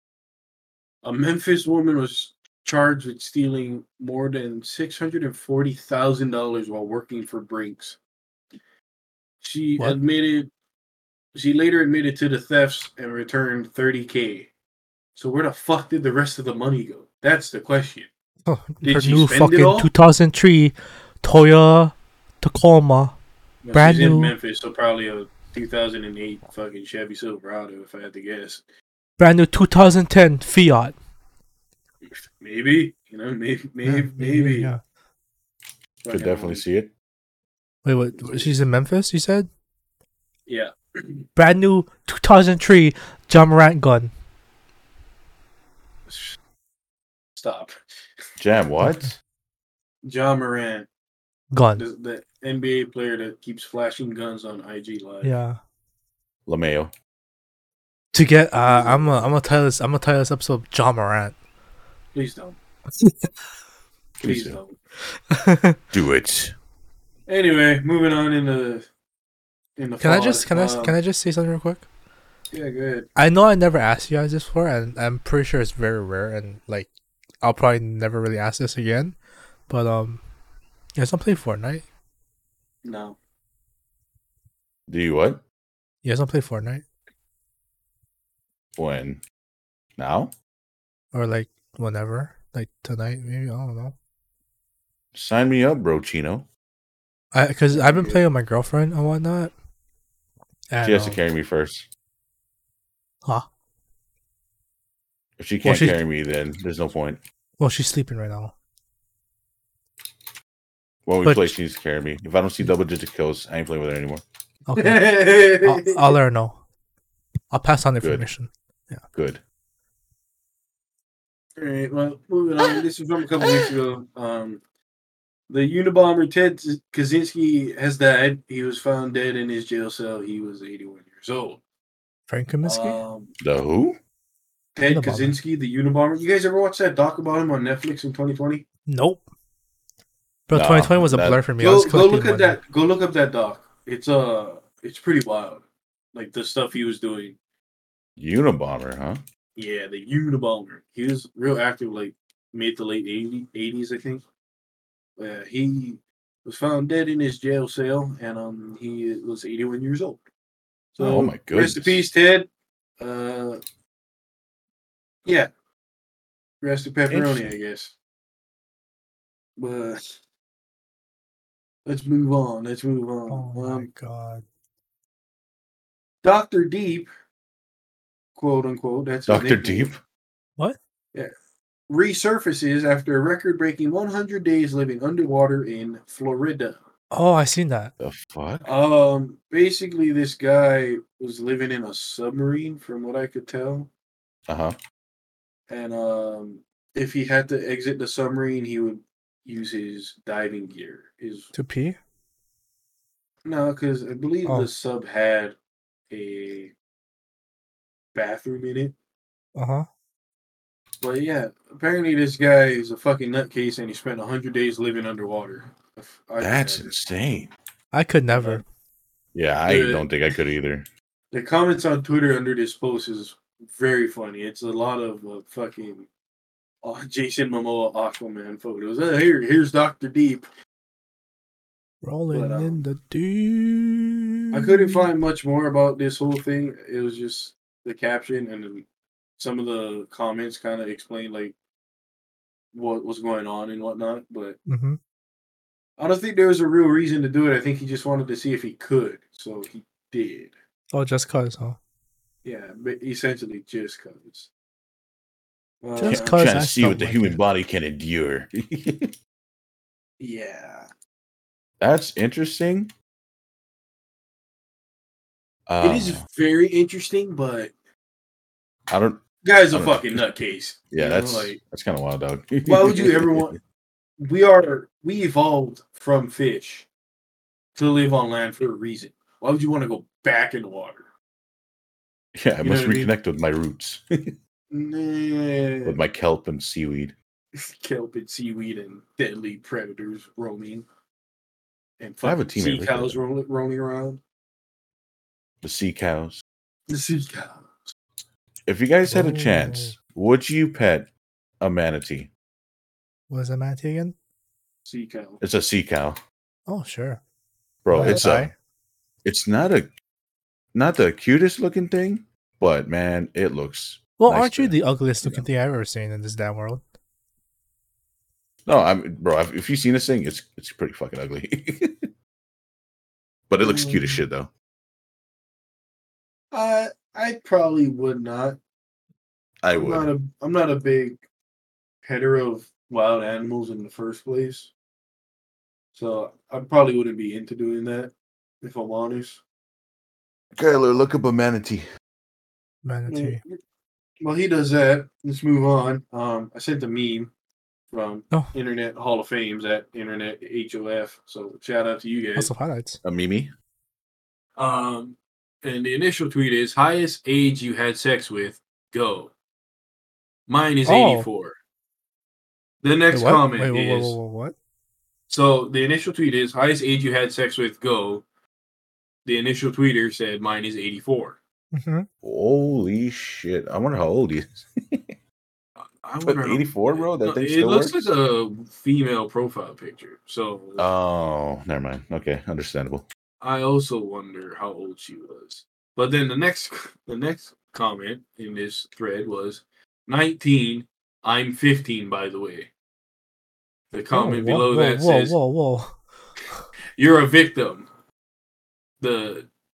A Memphis woman was charged with stealing more than six hundred and forty thousand dollars while working for Brinks. She What? admitted. She later admitted to the thefts and returned thirty k. So where the fuck did the rest of the money go? That's the question. oh, Did her she new spend it all? fucking 2003 Toyota Tacoma. Now, Brand she's new. in Memphis, so probably a 2008 fucking Chevy Silverado, if I had to guess. brand new 2010 Fiat. Maybe, you know, maybe, maybe, maybe. yeah. should Fucking, definitely see it. Wait, what? She's in Memphis. You said Yeah, brand new 2003 John Morant gun. stop. Jam, what? John Moran, Gun. the, the NBA player that keeps flashing guns on IG Live. Yeah. Lameo. To get, uh, I'm gonna, I'm gonna title this. I'm gonna title this episode John Morant. Please don't. Please Please do. don't. Do it. Anyway, moving on in the in the. Can I just can I Um, s- can I just say something real quick? Yeah, go ahead. I know I never asked you guys this before, and I'm pretty sure it's very rare, and like I'll probably never really ask this again. But um, you guys don't play Fortnite. No, Do you what? You guys don't play Fortnite When? Now? or like whenever, like tonight maybe. I don't know. Sign me up, bro, Chino. I because I've been Yeah. playing with my girlfriend and whatnot. And, She has to um, carry me first. Huh? If she Well, can't she's- carry me, then there's no point. Well, she's sleeping right now. When we But- play, she needs to carry me. If I don't see double digit kills, I ain't playing with her anymore. Okay, I'll, I'll let her know. I'll pass on the Good. information. Good. All right, well, moving on. This is from a couple weeks ago. Um, the Unabomber Ted Kaczynski has died. He was found dead in his jail cell. He was 81 years old. Frank Kaminsky. Um, The who? Ted Unabomber. Kaczynski, the Unabomber. You guys ever watch that doc about him on Netflix in 2020? nope. Bro, Nah, 2020 was a that- blur for me. I go was go collecting look at money. that. Go look up that doc. It's uh, it's pretty wild. Like the stuff he was doing. Unabomber, huh? Yeah, the Unabomber. He was real active, like mid to late 80, 80s, I think. Uh, he was found dead in his jail cell, and um, he was 81 years old. So, Oh my Rest in goodness. peace, Ted. Uh, yeah. Rest in pepperoni, I Interesting. guess. But let's move on. Let's move on. Oh um, my god. Dr. Deep, quote unquote, that's his Dr. nickname. Deep? resurfaces after a record breaking 100 days living underwater in Florida. Oh, I seen that. The fuck? Um, basically, this guy was living in a submarine, from what I could tell. Uh huh. And um, if he had to exit the submarine, he would use his diving gear. His To pee. no, because I believe Oh. the sub had a bathroom in it. Uh huh. But yeah, apparently this guy is a fucking nutcase, and he spent 100 days living underwater. I- I- That's insane. I could never. Yeah, I Dude. don't think I could either. The comments on Twitter under this post is very funny. It's a lot of uh, fucking uh, Jason Momoa Aquaman photos. Uh, here, here's Doctor Deep. Rolling But, um, in the deep. I couldn't find much more about this whole thing. It was just the caption and then some of the comments kind of explained like what was going on and whatnot. But hmm I don't think there was a real reason to do it. I think he just wanted to see if he could, so he did. Oh, just cause, huh? Yeah, but essentially just cause. Uh, Just I'm Cause trying I to see what felt the like human it. body can endure. Yeah. That's interesting. Uh, It is Um, very interesting, but I don't. guy's a I don't- fucking nutcase. you Oh, Yeah, know, that's like that's kind of wild, dog. why would you ever want? We are we evolved from fish to live on land for a reason. Why would you want to go back in the water? Yeah, I you know must what I mean? reconnect with my roots, Nah, with my kelp and seaweed. kelp and seaweed and deadly predators roaming, and I have a fucking teammate sea like that. cows ro- roaming around. The sea cows. The sea cow. If you guys had a Oh. chance, would you pet a manatee? Was it Matty again? Sea cow. It's a sea cow, Oh, sure. bro. Why It's would a. I? It's not a. Not the cutest looking thing, but man, it looks. Well, nice aren't you there. the ugliest looking know. thing I've ever seen in this damn world? No, I'm bro. If if you've seen this thing, it's it's pretty fucking ugly. but it looks cute as shit though. Uh, I probably would not. I I'm not would. a I'm not a big header of wild animals in the first place. So I probably wouldn't be into doing that if I'm honest. Kyler, look up a manatee. Manatee. Mm. Well he does that. Let's move on. Um I sent a meme from Oh. Internet Hall of Fames at Internet HOF. So shout out to you guys. Lots of highlights. A mimi. Um and the initial tweet is highest age you had sex with, go. Mine is Oh. 84. The next Wait, what? comment Wait, whoa, is whoa, whoa, whoa, what? So the initial tweet is highest age you had sex with go. The initial tweeter said mine is 84. hmm Holy shit! I wonder how old he is. I- I But wonder how- 84, bro. That No, thing it still looks works. like a female profile picture. So Oh, never mind. Okay, understandable. I also wonder how old she was. But then the next the next comment in this thread was 19. I'm 15, by the way. The comment whoa, below whoa, that whoa, says whoa, whoa, you're a victim. The